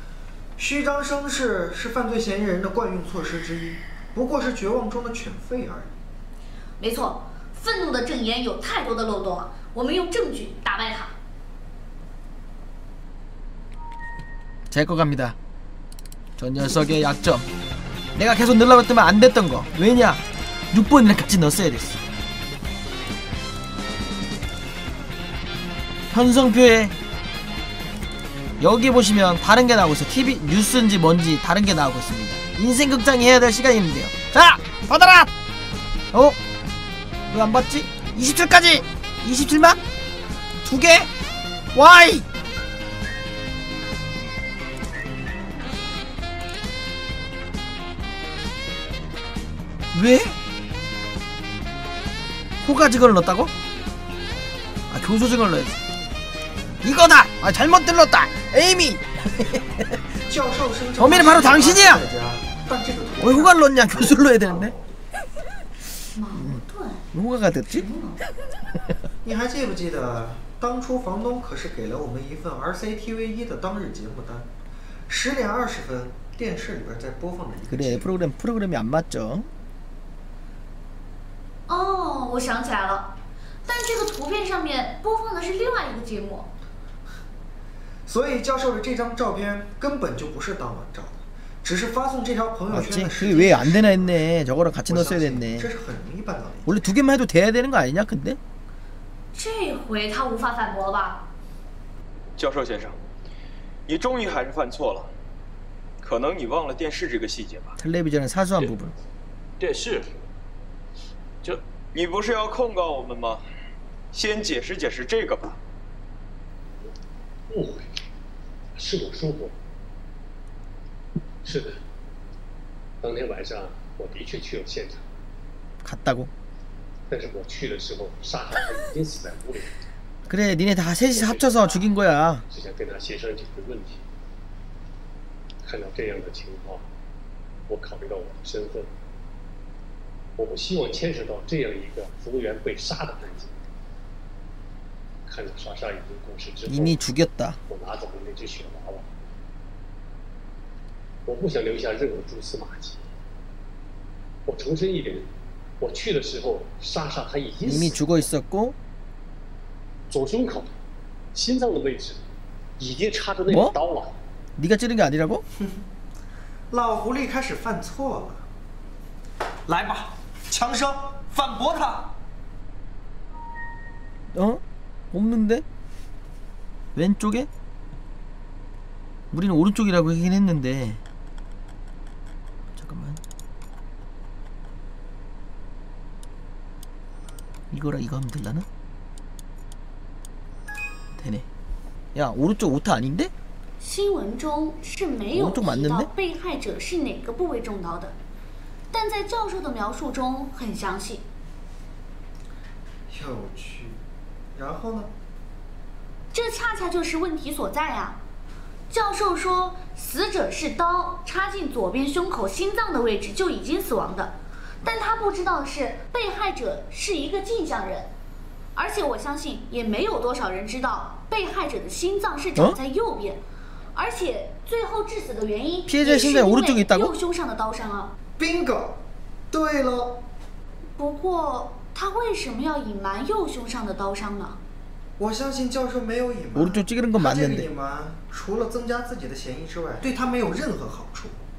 虚张声势是犯罪嫌疑人的惯用措施之一不过是绝望中的犬吠而已。没错愤怒的证言有太多的漏洞了我们用证据打败他。 제거 갑니다. 저 녀석의 약점. 내가 계속 늘려봤더만 안 됐던 거. 왜냐? 6번이랑 같이 넣었어야 됐어. 편성표에 여기 보시면 다른 게 나오고 있어 TV 뉴스인지 뭔지 다른 게 나오고 있습니다. 인생극장이 해야 될 시간이 있는데요. 자 받아라! 어? 왜안 받지? 27까지? 27만? 두 개? 와이 왜? 호가직을 넣었다고? 아 교수직을 넣었어 이거다! 아 잘못 들렀다! 에이미! 범인은 바로 당신이야! 왜 호가를 넣냐 교수를 넣어야 되는데? 음, 호가가 됐지? 你还记不记得当初房东可是给了我们一份RCTV 一的当日节目单，十点二十分电视里边在播放着一个。 그래 프로그램 프로그램이 안 맞죠? 哦，我想起来了，但这个图片上面播放的是另外一个节目。所以教授的这张照片根本就不是当晚照的，只是发送这条朋友圈的时间。왜안 되나 했네 저거랑 같이 넣었어야这是很容易办到的。원래 두 개만都도돼야 되는 거 아니这回他无法反驳了吧？教授先生，你终于还是犯错了，可能你忘了电视这个细节吧？他那边讲的差错部分。电视。你不是要控告我们吗？先解释解释这个吧。误会，是我疏忽。是的，当天晚上我的确去了现场。갔다 고。 但是我去的时候，沙海已经死在屋里。그래니네다셋이합쳐서죽인거야只想跟他协商解决问题。看到这样的情况，我考虑到我的身份。我不希望牵扯到这样一个服务员被杀的案件。看着莎莎已经过世之后，我拿走了那只雪娃娃，我不想留下任何蛛丝马迹。我重申一点，我去的时候，莎莎她已经死了。죽어있었 고， 左胸口，心脏的位置，已经插着那把刀了。你가찌른게아니라 고？ 老狐狸开始犯错了。来吧。强生反驳他。 어? 없는데? 왼쪽에? 우리는 오른쪽이라고 하긴 했는데 잠깐만 이거랑 이거 하면 될라나? 되네 야 오른쪽 오타 아닌데? 新闻中是没有提到被害者是哪个部位中刀的。但在教授的描述中很详细。有趣，然后呢？这恰恰就是问题所在啊！教授说死者是刀插进左边胸口心脏的位置就已经死亡的，但他不知道的是，被害者是一个镜像人，而且我相信也没有多少人知道被害者的心脏是长在右边，而且最后致死的原因是因为右胸上的刀伤啊。，bingo，对喽。不过他为什么要隐瞒右胸上的刀伤呢？我相信教授没有隐瞒。他这个隐瞒除了增加自己的嫌疑之外，对他没有任何好处，